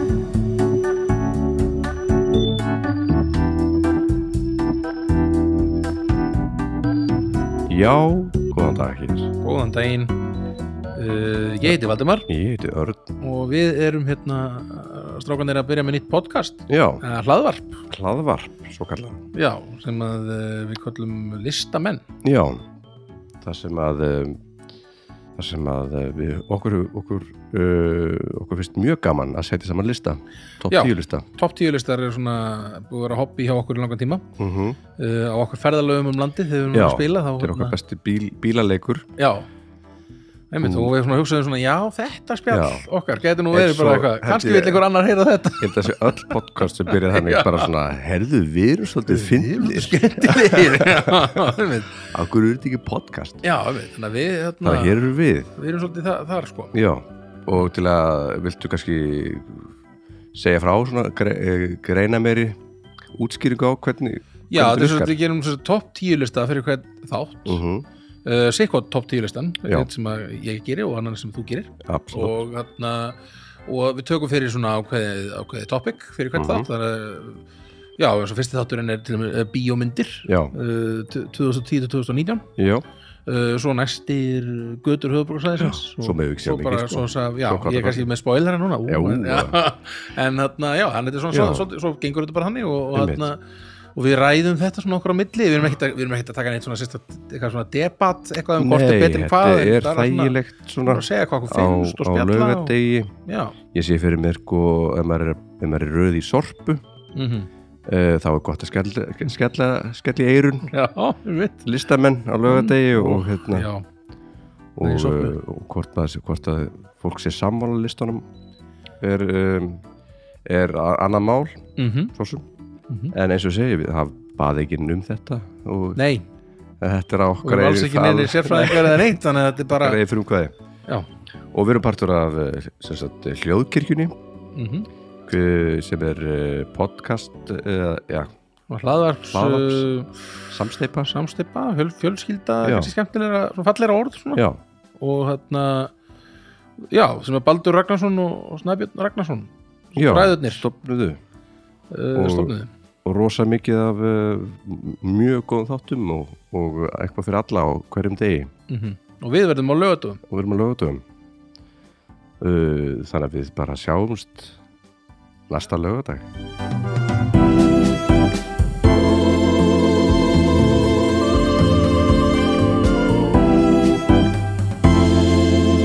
Já, góðan dag hér. Góðan daginn uh, Ég heiti Valdimar Ég heiti Örn. og við erum hérna strákanir að byrja með nýtt podcast Já, uh, hlaðvarp, hlaðvarp, svo kallan. já, sem að uh, við kollum listamenn Já, það sem að, um, það sem að uh, við, okkur, okkur, uh, okkur finnst mjög gaman að setja saman lista, topp Já. 10 lista. Topp tíulistar er svona búið að vera hobby hjá okkur í langan tíma Mm uh, á okkur ferðalöfum um landið þegar við erum Já, að spila þá, Þetta er okkar hérna, besti bíl, bílaleikur. Já Einmitt, og við svona hugsaðum svona, já, þetta spjall Já. okkar, getur nú En verið bara svo eitthvað held kannski ég- vill einhver annar heyra þetta Ég held að þessi öll podcast sem byrjaði þannig bara svona, herðu við erum svolítið finnir. skemmtilegir Já, einmitt. Af hverju er þetta ekki podcast? já, einmitt, þannig að við hérna, Það hér eru við. við erum svolítið þa þar sko Já, og til að viltu kannski segja frá svona gre eh, greina meiri útskýringu á hvernig Já, hvernig þetta er svo virkar? að við gerum svo topp tíu lista fyrir hvern þátt uh, Mhm, Sikkot topp tíu listan, Já. einn sem að ég gerir og annan sem þú gerir Absolutt, og, þarna, og við tökum fyrir svona ákveðið, ákveðið topic fyrir hvern Mhm. þátt þar að, Já, eins og fyrsti þátturinn er til og með eh, bíómyndir já, uh, 2010-2019 já, uh, Svo næstir götur höfuborgarsæðisins svo megum við ekki sjá Svo mikið, bara, sko. svo, sa, já, Svo hvað það ég er kannski með spoilera núna ú, Já, ú, en, en þarna, já, en þetta er svona, Já. svo, svo, svo gengur þetta bara hannig og, og, Einmitt. þarna, og við ræðum þetta svona okkur á milli, við erum ekkert að, við erum ekkert að taka neitt svona, sérsta, eitthvað svona debat eitthvað um hvort er betur en hvað þetta en er bara svona- þægilegt svona bara að segja hvað okkur á, finnst og á spjalla og, laugardegi já, Ég sé fyrir mér sko, ef maður er, ef maður er röð í sorpu mm Uh, þá er gott að skella, skella, skella í eirun já, við veit listamenn á laugardegi og, hérna, já, og, Nei, sóknu. uh, og hvort, maður, sé- hvort að fólk sé sammála listanum er, um, er a- annað mál mm svo sem Mhm. en eins og segi, við- það baði ekki um þetta og nei, þetta er á og okkar við erum alls ekki neinir sérfræðingar eða neitt, þannig að þetta er bara okkar eigið frumkvæði já, og við erum partur af eh, sem sagt, eh, hljóðkirkjunni mm -hmm. eh, sem er eh, podcast eh, eða, já, hlaðvarps Hlaðvarps. uh, samsteipa samstipa, fjölskylda Já. kannski skemmtilega, svona fallegra orð svona. já, og hérna já, sem er Baldur Ragnarsson og, og Snæbjörn Ragnarsson já Bræðurnir. stofnuðu uh, Og- stofnuði og rosa mikið af eh, m- mjög góðum þáttum og, og eitthvað fyrir alla á hverjum degi mm og við verðum á lögatum og við erum Eh, að lögutum uh, þannig að við bara sjáumst næsta lögudag